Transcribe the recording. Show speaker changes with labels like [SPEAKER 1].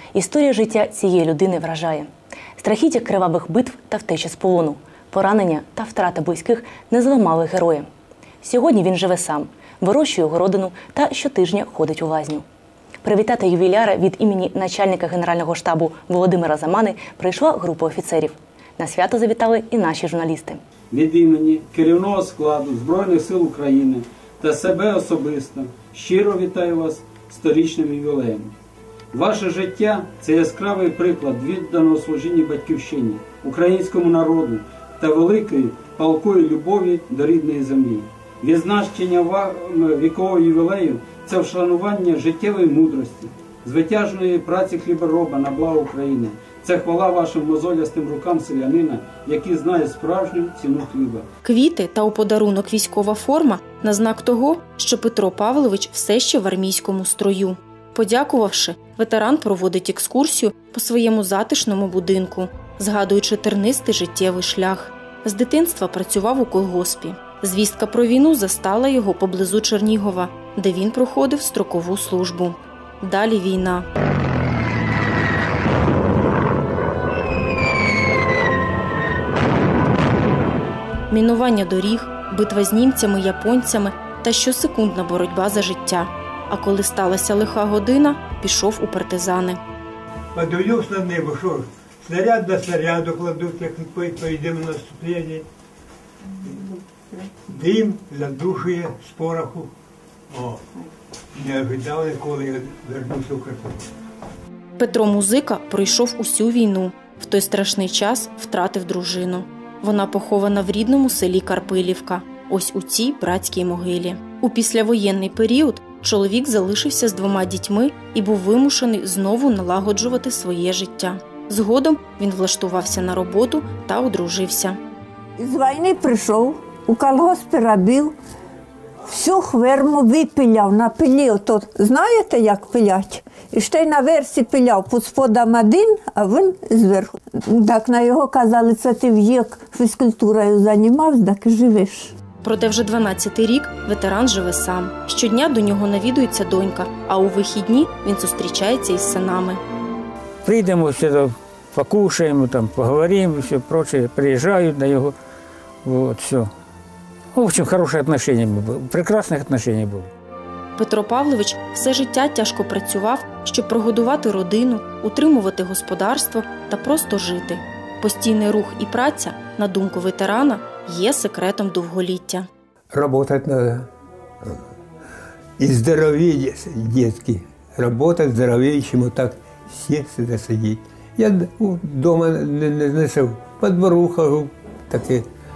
[SPEAKER 1] Історія життя цієї людини вражає страхіття кривавих битв та втечі з полону, поранення та втрата близьких не зламали героя. Сьогодні він живе сам, вирощує городину та щотижня ходить у лазню. Привітати ювіляра від імені начальника Генерального штабу Володимира Замани прийшла група офіцерів. На свято завітали і наші журналісти.
[SPEAKER 2] від імені керівного складу Збройних сил України та себе особисто щиро вітаю вас сторічним ювілеєм. Ваше життя це яскравий приклад відданого служіння батьківщині, українському народу та великої палкої любові до рідної землі. Відзначення вікового ювілею це вшанування життєвої мудрості, звитяжної праці хлібороба на благо України. Це хвала вашим мозолястим рукам селянина, який знає справжню ціну хліба.
[SPEAKER 3] Квіти та у подарунок військова форма на знак того, що Петро Павлович все ще в армійському строю. Подякувавши, ветеран проводить екскурсію по своєму затишному будинку, згадуючи тернистий життєвий шлях. З дитинства працював у колгоспі. Звістка про війну застала його поблизу Чернігова, де він проходив строкову службу. Далі війна. Мінування доріг, битва з німцями, японцями та щосекундна боротьба за життя. А коли сталася лиха година, пішов у партизани.
[SPEAKER 4] Подивлюсь на небо, що снаряд до снаряду кладуть, як ми поїдемо на наступлення. Дим задушує з пороху. О, не ожидав ніколи, я вернуся в Харків.
[SPEAKER 3] Петро Музика пройшов усю війну. В той страшний час втратив дружину. Вона похована в рідному селі Карпилівка, ось у цій братській могилі. У післявоєнний період чоловік залишився з двома дітьми і був вимушений знову налагоджувати своє життя. Згодом він влаштувався на роботу та одружився.
[SPEAKER 5] З війни прийшов, у колгосп робив, всю хверму випиляв, напилів. То знаєте, як пилять? І ще й на версі пиляв під сподом один, а він зверху. Так на його казали, це ти в'єк фізкультурою займався, так і живеш.
[SPEAKER 3] Проте вже 12-й рік ветеран живе сам. Щодня до нього навідується донька, а у вихідні він зустрічається із синами.
[SPEAKER 6] Прийдемо сюди, покушаємо, там, поговоримо, все прочее. Приїжджають на його. Вот, все. Ну, в общем, хороші отношения були, прекрасні отношения були.
[SPEAKER 3] Петро Павлович все життя тяжко працював, щоб прогодувати родину, утримувати господарство та просто жити. Постійний рух і праця, на думку ветерана, є секретом довголіття.
[SPEAKER 4] Работать треба. І здорові дітки. Работать здорові, чому так сісти сидіти. Я вдома не несу, по двору таке.